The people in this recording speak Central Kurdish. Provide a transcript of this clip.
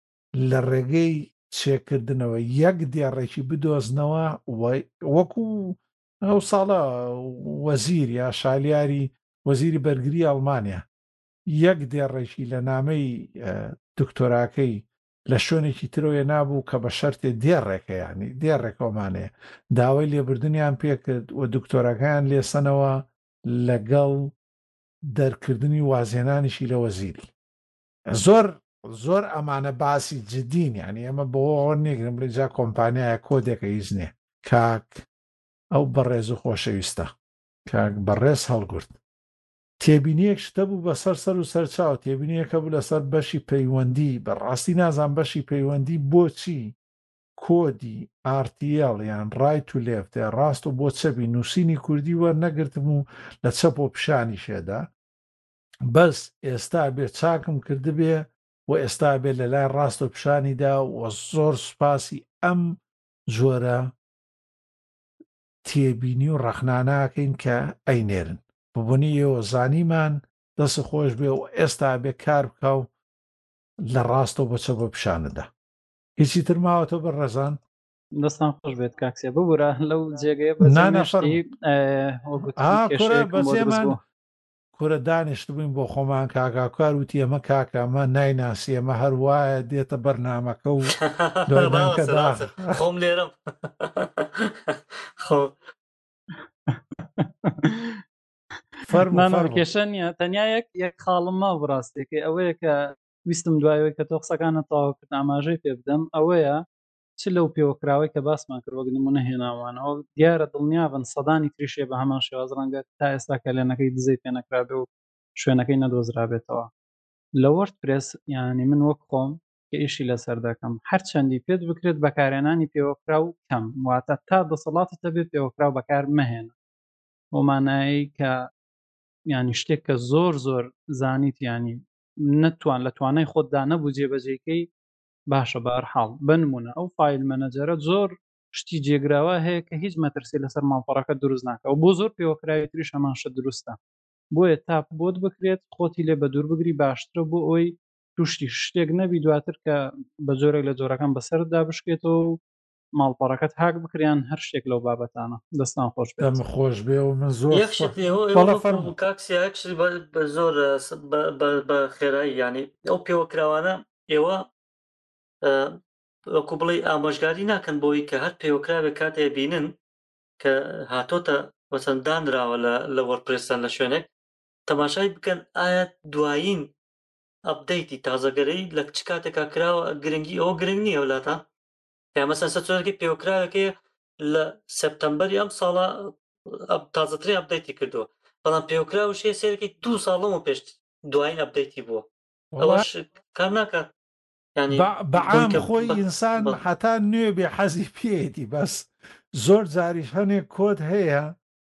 لە ڕێگەی چێکردنەوە یەک دێڕێکی بدۆزنەوە وەکو ئەو ساڵە وەزیر یا شالیاری وەزیری بەرگری ئەڵمانیا یەک دێڕێکی لە نامەی دکتۆراکەی لە شوێنێکی ترەوە هێنابوو کە بە شەرتێ دێڕێکە یانی دێڕێکەوە مانەیە داوای لێبردنیان پێکرد و دکتۆراکەیان لێسەنەوە لەگەڵ دەرکردنی وازهێنانیشی لە وەزیری زۆر زۆر ئەمانە باسی جدین یعنی ئەمە بۆ نێگرم بڵێ جا کۆمپانیایە کۆدێکە هیچ نییە کاک ئەو بەڕێز و خۆشەویستە کاک بەڕێز هەڵگرت تێبینیەک شتە بوو بەسەر سەر و سەر چاو تێبینیەکە بوو لەسەر بەشی پەیوەندی بەڕاستی نازان بەشی پەیوەندی بۆچی کۆدی RTL یان ڕای تو لێفتێ ڕاست و بۆ چەبی نووسینی کوردی وەرنەگرتم و لە چەپ و پیشانی شێدا بەس ئێستا بێ چاکم کردبێ و ئێستا بێ لە لای ڕاستە پیشانیدا و زۆر سوپاسی ئەم جۆرە تێبینی و ڕەخنا ناکەین کە ئەینێرن ببنی ئێوە زانیمان دەست خۆش بێ و ئێستا ئەبێ کار بکا و لە ڕاستەوە بە چەپە پیشانەدا هیچی تر ماوەتە بە ڕێزان دەستان خۆش بێت کاکسێ ببورە لەو جێگەیە بەزێمێشتی وەگوت بەزێمان کورە دانیشتبووین بۆ خۆمان کاکاکار وتی ئەمە کاکە ئەمە نایناسی ئەمە هەر وایە دێتە بەرنامەکە و خۆم لێرم خۆ فەرمانکێشە نیە تەنیا یەک یەک خاڵم ما بڕاستێکی ئەوەیە کە ویستم دوایەوەی کە تۆ قسەکانە تەواوکرد ئاماژەی پێ بدەم ئەوەیە چ لەو پێوەکراوەی کە باسمان کرد وەک نموونە هێناومانەوە، دیارە دڵنیابن سەدانی تریش هەیە بەهەمان شێواز رەنگە تا ئێستا کەلێنەکەی دزەی پێنەکرابێ و شوێنەکەی نەدۆزرابێتەوە لە وۆرد پرێس، یانی من وەک خۆم کە ئیشی لەسەر دەکەم هەرچەندی پێت بکرێت بەکارهێنانی پێوەکراو کەم واتە تا دەسەڵاتت هەبێت پێوەکراو بەکار مەهێنە بەو مانایەی کە یانی شتێک کە زۆر زۆر زانیت یانی نەتوان لە توانای خۆتدا نەبوو جێبەجێکەی باشە بەهەرحاڵ بە نموونە ئەو فایل مەنەجەرە زۆر شتی جێگراوا هەیە کە هیچ مەترسی لەسەر ماڵپەڕەکەت دروست ناکەوە بۆ زۆر پێوەکراوی تریش هەمان شت دروستە بۆیە تاپ بۆت بکرێت خۆتی لێ بەدوور بگری باشترە بۆ ئەوی توشتی شتێک نەبی دواتر کە بە جۆرێک لە جۆرەکان بەسەردا بشکێتەوە و ماڵپەڕەکەت هاک بکرێ یان هەر شتێک لەو بابەتانە دەستان خۆش بێت دەم خۆش بێ و من زۆر یەک شت ئێوە ئێوە بەڵێ وەکو فەرموو کاک سیا یەک شت بە بە زۆر ە، س- بە بە بە خێرایی یانی ئەو پێوەکراوانە ئێوە ئە، وەکو بڵێی ئامۆژگاری ناکەن بۆی کە هەر پێوەکراوێک کاتێ ئەبینن کە هاتۆتە مەسەن دانراوە لە لە وەرپرێسیان لە شوێنێک تەماشای بکەن ئایا دوایین ئەپدەیتی تازەگەرەی لە چ کاتێکا کراوە گرنگی ئەوە گرنگ نییە لاتان یان مەسەن سەچۆرەکی پێوەکراوێکی لە سپتمبری ئەم ساڵە تازەترین ئەبدەیتی کردووە بەڵام پێوکراوشێ سێرەکی دو ساڵەوە پێشت دوایین ئەبدەیتی بووە ئەوەش کار ناکات بەعام خۆی ئینسان حتا نوێ بێ حەزی پێیەتی بەس زۆر جاریش هەنێک کۆد هەیە